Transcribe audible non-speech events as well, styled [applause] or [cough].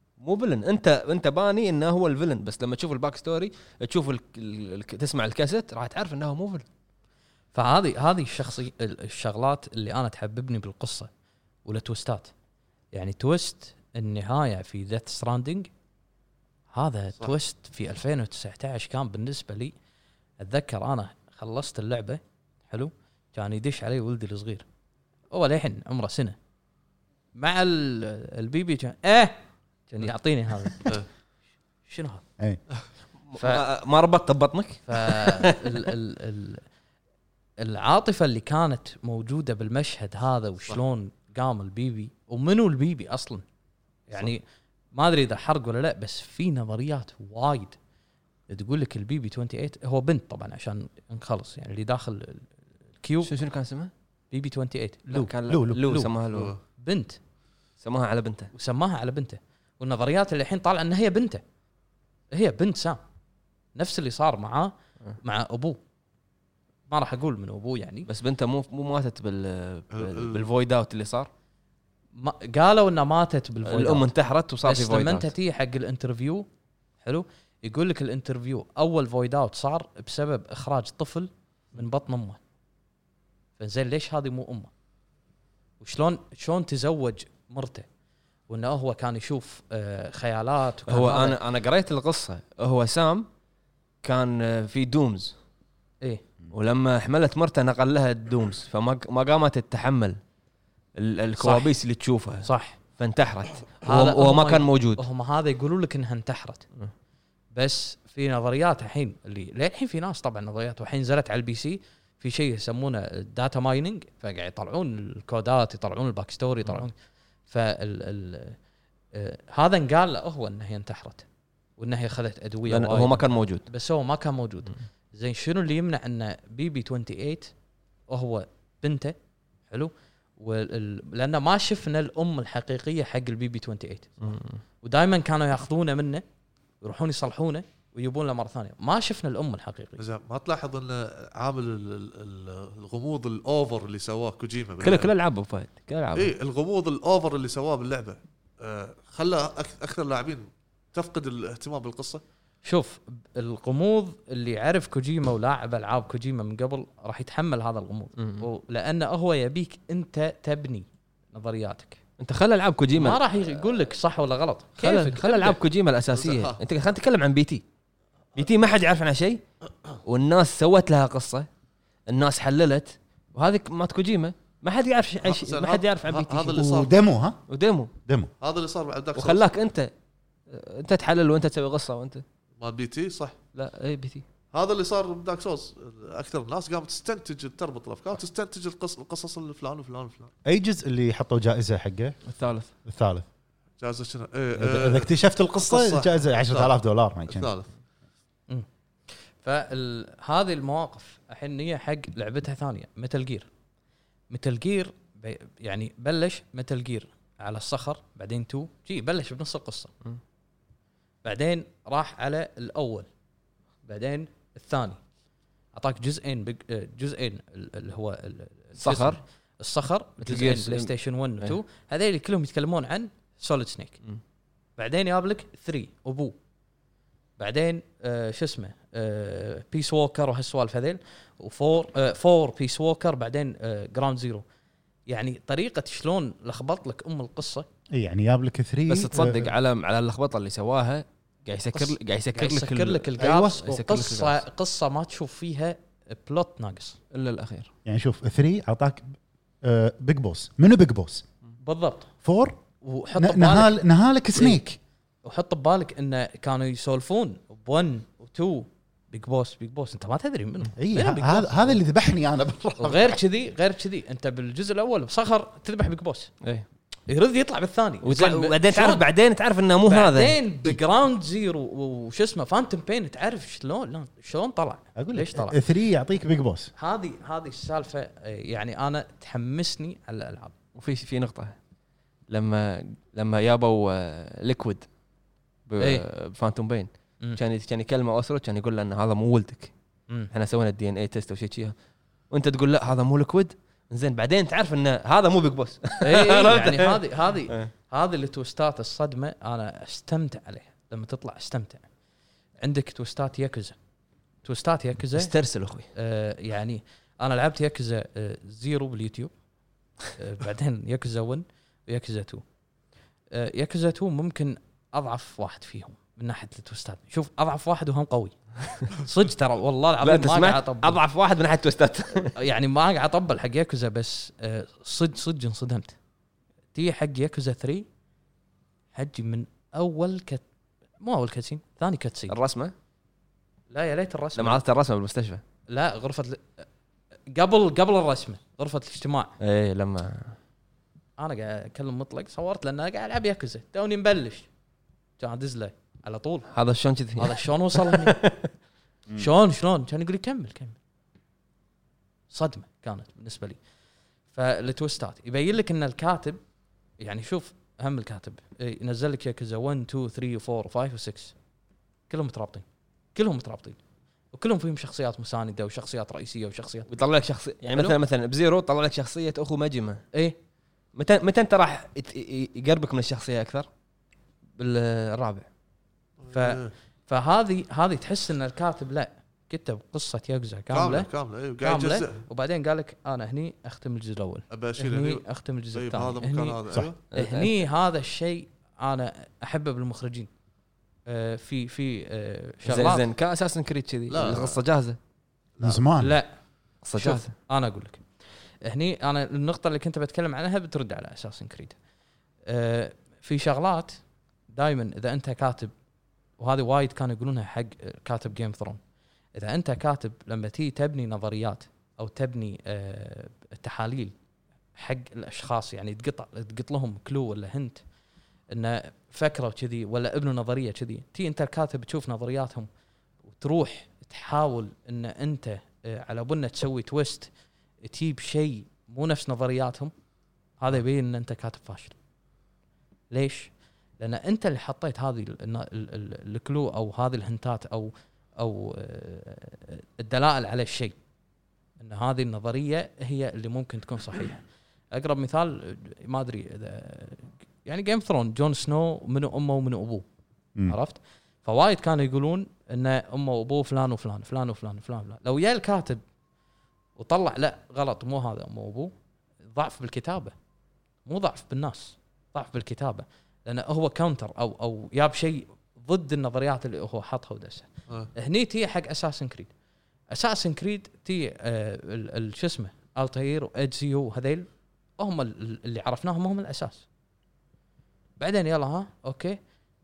مو فيلن انت انت باني انه هو الفيلن بس لما تشوف الباك ستوري تشوف ال... ال... ال- تسمع الكاسيت راح تعرف انه هو مو فيلن فهذه هذه الشخصي ال- الشغلات اللي انا تحببني بالقصه والتويستات يعني تويست النهايه في ديث ستراندنج هذا صح. صح. تويست في 2019 كان بالنسبه لي اتذكر انا خلصت اللعبه حلو كان يدش علي ولدي الصغير هو للحين عمره سنه مع ال- البيبي كان ايه كان يعطيني هذا [laughs] إيه. شنو هذا اي ف... ما ما ربطت ببطنك فال ال ال العاطفه اللي كانت موجوده بالمشهد هذا وشلون قام البيبي ومنو البيبي اصلا يعني ما ادري اذا حرق ولا لا بس في نظريات وايد تقول لك البيبي 28 هو بنت طبعا عشان نخلص يعني اللي داخل ال- الكيو شو شنو كان اسمه؟ بيبي 28 لا، لو كان لو- لو- لو لو. سماها لو أوه. بنت سماها على بنته وسماها على بنته والنظريات اللي الحين طالعه ان هي بنته هي بنت سام نفس اللي صار معاه مع ابوه ما راح اقول من ابوه يعني بس بنته مو مو ماتت بال ال- ال- بال- بالفويد اوت اللي صار ما قالوا انها ماتت بالفويد الام أوت. انتحرت وصار في بس فويد لما انت اوت تيجي حق الانترفيو حلو يقول لك الانترفيو اول فويد اوت صار بسبب اخراج طفل من بطن امه فزين ليش هذه مو امه؟ وشلون شلون تزوج مرته؟ وانه هو كان يشوف آه، خيالات وكان هو هذا- انا انا قريت القصه هو سام كان آه، في دومز ايه ولما حملت مرته نقل لها الدومز فما ما قامت تتحمل ال- الكوابيس اللي تشوفها صح فانتحرت هذا وهو وهو ما هم- كان موجود هم هذا يقولون لك انها انتحرت م. بس في نظريات الحين اللي للحين في ناس طبعا نظريات والحين نزلت على البي سي في شيء يسمونه داتا مايننج فقاعد يطلعون الكودات يطلعون الباك ستوري يطلعون فال ال آه، هذا انقال له هو انها هي انتحرت وانها هي اخذت ادويه لأن هو وايد. ما كان موجود بس هو ما كان موجود مم. زين شنو اللي يمنع ان بيبي 28 وهو بنته حلو وال... لانه ما شفنا الام الحقيقيه حق البيبي 28 ودائما كانوا ياخذونه منه يروحون يصلحونه ويجيبون له مره ثانيه ما شفنا الام الحقيقيه زين ما تلاحظ ان عامل ال- ال- ال- الغموض الاوفر اللي سواه كوجيما كل كل العاب أبو فهد كل العاب اي الغموض الاوفر اللي سواه باللعبه آه، خلى أك- اكثر لاعبين تفقد الاهتمام بالقصه شوف الغموض اللي يعرف كوجيما ولاعب العاب كوجيما من قبل راح يتحمل هذا الغموض مم. و- لانه هو يبيك انت تبني نظرياتك انت خلى العاب ما كوجيما راح يقول لك صح ولا غلط خلى كيفك، خلى ابدأ. العاب كوجيما الاساسيه آه. انت خلينا نتكلم عن بي تي بي تي ما حد يعرف عنها شيء والناس سوت لها قصه الناس حللت وهذه مات كوجيما ما حد يعرف شيء- عن شيء ما حد يعرف عن بي هذا تي اللي صار وديمو ها وديمو ديمو هذا اللي صار بعد ذاك وخلاك انت انت تحلل وانت تسوي قصه وانت مال بي تي صح لا اي بي تي هذا اللي صار بدارك سولز اكثر الناس قامت تستنتج تربط الافكار تستنتج القص... القصص الفلان وفلان وفلان ايجز اللي حطوا جائزه حقه الثالث الثالث جائزه شنو؟ إيه، اذا آه، إذا يعني. اكتشفت القصه قصة. جائزه 10000 دولار ما يمكن الثالث فهذه المواقف الحين هي حق لعبتها ثانيه متل جير متل جير يعني بلش متل جير على الصخر بعدين تو جي بلش بنص القصه مم. بعدين راح على الاول بعدين الثاني اعطاك جزئين بج... آه، جزئين ال- اللي هو ال- الجزء- الصخر. الصخر Metal جزئين Gear بلاي Slim. ستيشن 1 و 2 إيه. هذول كلهم يتكلمون عن سوليد سنيك مم. بعدين جاب لك 3 ابو بعدين آه شو اسمه آه بيس ووكر وهالسوالف هذيل وفور آه فور بيس ووكر بعدين آه جراوند زيرو يعني طريقه شلون لخبط لك ام القصه إي يعني جاب لك 3 بس إيه. تصدق على على اللخبطه اللي سواها قاعد يسكر قاعد يسكر قاعد لك يسكر لك ال- الجابس أيوة، يسكر لك قصه الجابس. قصه ما تشوف فيها بلوت ناقص الا الاخير يعني شوف 3 اعطاك آه، بيج بوس منو بيج بوس؟ بالضبط 4 وحط ن- ببالك نهال نهالك إيه. سنيك وحط ببالك انه كانوا يسولفون ب 1 و 2 بيج بوس بيج بوس انت ما تدري منو اي منو ه- Big إيه، هذا Boss؟ هذا اللي ذبحني انا بالراحه وغير كذي غير كذي انت بالجزء الاول بصخر تذبح بيج بوس ايه يرد يطلع بالثاني وتع- زين، وبعدين تعرف شلون؟ بعدين تعرف انه مو هذا بعدين بجراوند زيرو وش اسمه فانتوم بين تعرف شلون لا، شلون طلع اقول لك ليش طلع 3 يعطيك بيج بوس هذه هذه السالفه آه، يعني انا تحمسني على الالعاب وفي في نقطه لما لما يابوا آه، ليكويد ب- إيه. بفانتوم بين مم. كان كان يكلمه اوسرو كان يقول له ان هذا مو ولدك مم. احنا سوينا الدي ان اي تيست وشي شي وانت تقول لا هذا مو ليكويد زين بعدين تعرف انه هذا مو بيج بوس إي، [laughs] إي، يعني عرفت؟ هذه هذه إيه. هذه التوستات الصدمه انا استمتع عليها لما تطلع استمتع عندك توستات ياكوزا توستات [laughs] ياكوزا استرسل اخوي آه، يعني انا لعبت ياكوزا آه، زيرو باليوتيوب آه، [laughs] بعدين ياكوزا 1 وياكوزا 2 آه، ياكوزا 2 ممكن اضعف واحد فيهم من ناحيه التوستات شوف اضعف واحد وهم [laughs] قوي صدق ترى والله لا انت العظيم ما قاعد سمعت اطبل اضعف واحد من ناحيه توستات يعني ما قاعد اطبل حق ياكوزا بس آه، صدق صدق انصدمت تي حق ياكوزا 3 حجي من اول كت مو اول كاتسين ثاني كاتسين الرسمه لا يا ليت الرسمه لما عرفت الرسمه بالمستشفى لا غرفه ال- قبل قبل الرسمه غرفه الاجتماع ايه لما انا قاعد اكلم مطلق صورت لان انا قاعد العب ياكوزا توني مبلش كان ادز له على طول هذا شلون كذي [laughs] هذا شلون وصل هني؟ شلون شلون كان يقول لي كمل كمل صدمه كانت بالنسبه لي فالتويستات يبين لك ان الكاتب يعني شوف هم الكاتب إيه، ينزل لك ياكوزا 1 2 3 4 5 و6 كلهم مترابطين كلهم مترابطين وكلهم فيهم شخصيات مسانده وشخصيات رئيسيه وشخصيات ويطلع لك شخصيه يعني حلو. مثلا مثلا بزيرو طلع لك شخصيه اخو مجمه ايه متى متى انت راح يت- ي- يقربك من الشخصيه اكثر؟ بالرابع ف- فهذه هذه تحس ان الكاتب لا كتب قصه ياكوزا كامله كامله كامله ايوه قاعد كامله يجزء وبعدين قال لك انا هني اختم الجزء الاول ابى اشيل هني هني اختم الجزء طيب هذا الثاني مكان هني, هذا صح. أيوة. إيه، هني هذا الشيء انا احبه بالمخرجين آه، في في آه، زين شغلات زين كان اساسا كريد كذي لا. القصه جاهزه من زمان لا قصه شوف. جاهزه انا اقول لك هني انا النقطه اللي كنت بتكلم عنها بترد على اساس كريد آه، في شغلات دائما اذا انت كاتب وهذه وايد كانوا يقولونها حق كاتب جيم ثرون اذا انت كاتب لما تيجي تبني نظريات او تبني آه، تحاليل حق الاشخاص يعني تقطع تقط لهم كلو ولا هنت انه فكروا كذي ولا ابنوا نظريه كذي تي انت الكاتب تشوف نظرياتهم وتروح تحاول ان انت آه، على بنا تسوي تويست تجيب شيء مو نفس نظرياتهم هذا يبين ان انت كاتب فاشل ليش؟ لان انت اللي حطيت هذه ال- النا- ال- ال- الكلو او هذه الهنتات او او آه، الدلائل على الشيء ان هذه النظريه هي اللي ممكن تكون صحيحه اقرب مثال آه، ما ادري اذا يعني جيم ثرون جون سنو منو امه ومنو ابوه مم. عرفت؟ فوايد كانوا يقولون ان امه وابوه فلان وفلان فلان وفلان فلان, فلان. لو يا الكاتب وطلع لا غلط مو هذا امه وابوه ضعف بالكتابه مو ضعف بالناس ضعف بالكتابه لانه هو كاونتر او او جاب شيء ضد النظريات اللي هو حطها ودسها آه. هني تي حق اساسن كريد اساسن كريد تي آه، ال- ال- شو اسمه التاير وايدزيو وهذيل هم ال- اللي عرفناهم هم الاساس بعدين يلا ها اوكي